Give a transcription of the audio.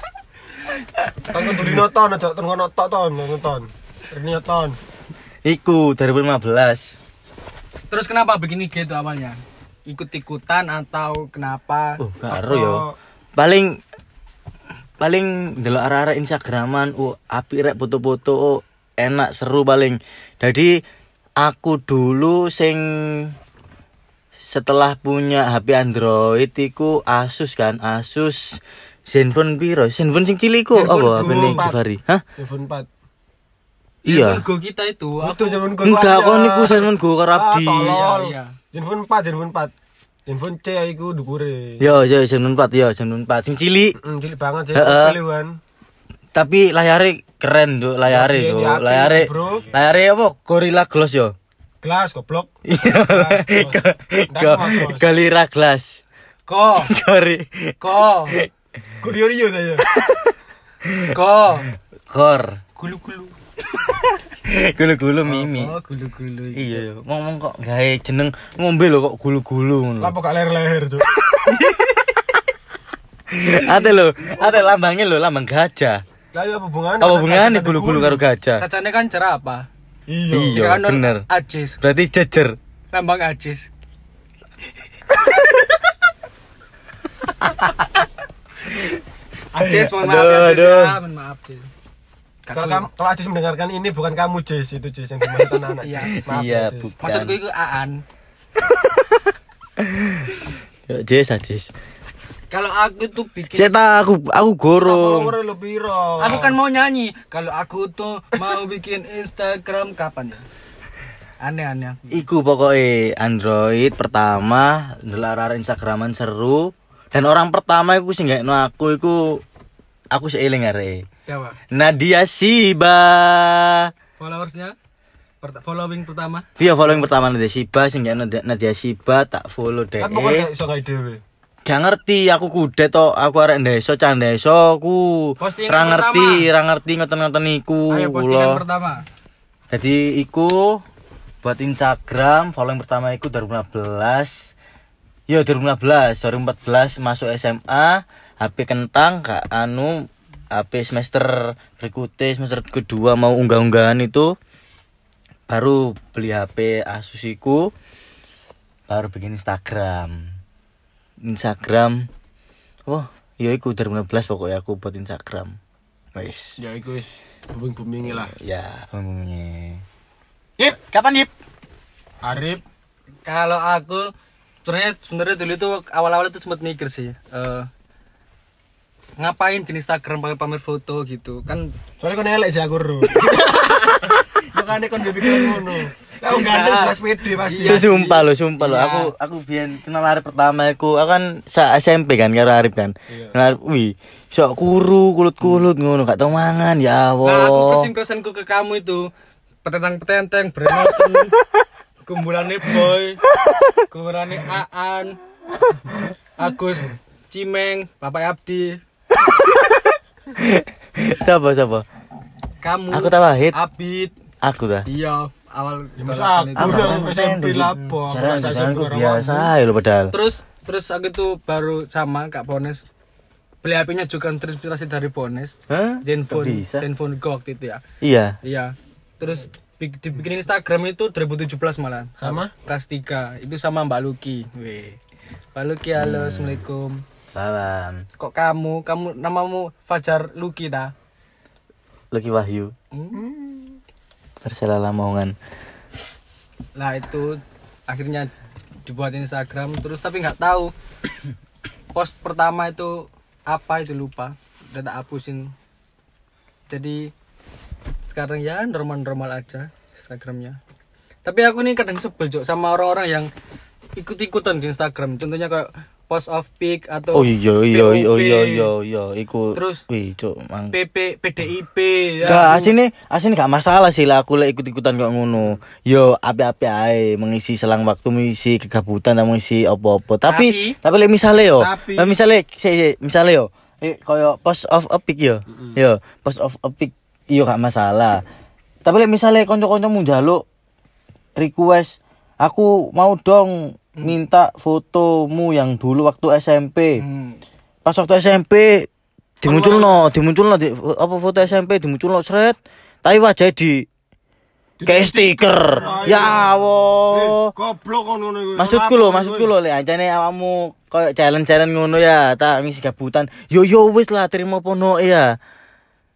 Tonton Durino ton aja ton ngono tok ton nonton. Ini ton. iku 2015 Terus kenapa begini gitu awalnya? Ikut-ikutan atau kenapa? oh karo yo paling paling delok arah-arah Instagraman oh api rek foto-foto oh, enak seru paling jadi aku dulu sing setelah punya HP Android iku Asus kan Asus Zenfone piro Zenfone sing cilik iku Zenfone Oh, apa HP-ne empat. Givari hah iPhone 4. iya Go kita itu. Itu Aku jaman gua. enggak kon niku Zenfone go karo Ah, Abdi tolol. Iya, Handphone 4, handphone 4. Handphone C iku dukure. yo yo Zenfone 4 yo Zenfone 4 sing cilik Mm, cilik banget sih Heeh. pilihan. tapi layare keren tuh Tapi layare tuh ini api, layare bro. layare apa Gorilla Glass yo Gelas goblok. Iya, Go- Gorilla Glass Ko, Gori ko, Kuriorio ta ya. ko. Gor Gulu-gulu. Gulu-gulu mimi Oh, gulu-gulu. Iya yo ngomong kok gawe jeneng ngombe lho kok gulu-gulu ngono Lapo gak leher-leher, Cuk. Ate lho ate lambangnya lho lambang gajah Lah ya apa hubungannya? Apa hubungannya gulu-gulu karo gajah Sacane kan jerapah. Iya. Iya, Ikan non bener. Ajis, Berarti jejer lambang ajis. ajis, mohon maaf ya, Aduh, Ajis aduh. ya, mohon maaf Jis. Kalau kamu kalau Ajis mendengarkan ini bukan kamu Jis, itu Jis yang dimaksud anak. Iya. Iya Bu. Maksudku bukan itu Aan. Yo jis ajis Kalau aku tuh bikin Seta aku aku gorong Follower lu piro? Aku kan mau nyanyi. Kalau aku tuh mau bikin Instagram kapan ya? Aneh-aneh aku. Iku pokoknya Android pertama ndelar Instagraman seru dan orang pertama iku sing gaekno aku iku aku seiling arek Siapa? Nadia Siba Followersnya? Pert- following pertama? dia following pertama Nadia Siba sing gaekno Nadia- Nadia Siba tak follow deh kan bukan gak iso gawe dhewe. gak ngerti aku kudet to aku arek ndeso can deso aku Postingan ra ngerti pertama. ra ngerti ngoten-ngoten iku Ayo lho. postingan pertama. Jadi iku buat Instagram following pertama iku 2015. Yo 2015, 2014 masuk SMA, HP kentang gak anu HP semester berikutnya semester kedua mau unggah-unggahan itu baru beli HP Asus iku baru bikin Instagram. Instagram. Oh, yo iku 2015 pokoknya aku buat Instagram. Wis. Ya iku wis booming-booming lah. Ya, bangunnya. Yip, Kapan, Yip? Arif Kalau aku sebenarnya sebenarnya dulu itu awal-awal itu sempat mikir sih. eh, ngapain di Instagram pakai pamer foto gitu kan Soalnya kon elek sih aku ro. Makane kan kon gak pikiran ngono. Iya. Lah wong Bisa. ganteng jelas pede pasti. Itu Ya, sumpah lo, sumpah Iya. lo. Aku aku biyen kenal Arif pertama aku, aku kan sa SMP kan karo Arif kan. Iya. Kenal Arif, wih, sok kuru, kulut-kulut ngono, gak tau mangan ya Hmm. Nah, aku Allah. first impressionku ke kamu itu petentang-petenteng, brenosen, kumpulannya boy, kumpulannya Aan, Agus, Cimeng, Bapak Abdi, Siapa siapa? kamu, Aku tahu Wahid. Abid, Aku dah. iya awal Ya, tolakan Masa aku itu. udah SMP lapo, Jarang masa jarang SMP aku orang biasa ya lo padahal. Terus terus aku itu baru sama Kak Pones beli HP-nya juga terinspirasi dari Pones, Hah? Kok Zenfone, Bisa. Zenfone Go waktu itu ya, Iya. iya. Terus bik- dibikin Instagram itu 2017 malah. Sama? kelas 3 itu sama Mbak Luki. Weh. Mbak Luki halo, Assalamualaikum. Salam. Kok kamu, kamu namamu Fajar Luki ta? Lucky Wahyu. Hmm? Persela Lamongan. Lah itu akhirnya dibuat Instagram terus tapi nggak tahu post pertama itu apa itu lupa udah tak hapusin jadi sekarang ya normal-normal aja Instagramnya tapi aku nih kadang sebel Jok, sama orang-orang yang ikut-ikutan di Instagram contohnya kayak post of pic atau Oh iya iya iya POP. iya iya iya iku. Terus? wih, cuk, mang. PP PDIP Gak, asini, asini gak masalah sih lah aku lek ikut-ikutan kok ngono. Yo, api-api ae mengisi selang waktu mengisi kegabutan dan mengisi opo-opo. Tapi tapi, Tapi- lek misale yo, Tapi- lek misale sik, sik, misale yo, eh, koyo post of a pic yo. Yo, post of a pic yo gak masalah. Tapi lek misale kanca-kancamu njaluk request aku mau dong minta fotomu yang dulu waktu SMP Hmm. pas waktu SMP dimunculno dimunculno di, apa foto SMP dimunculno seret tapi wajah di kayak stiker ya Eh, wo Goblok kon ngono iku. maksudku lo maksudku lo lek ancane awakmu koyo challenge challenge ngono ya tak ngisi gabutan yo yo wis lah terima pono ya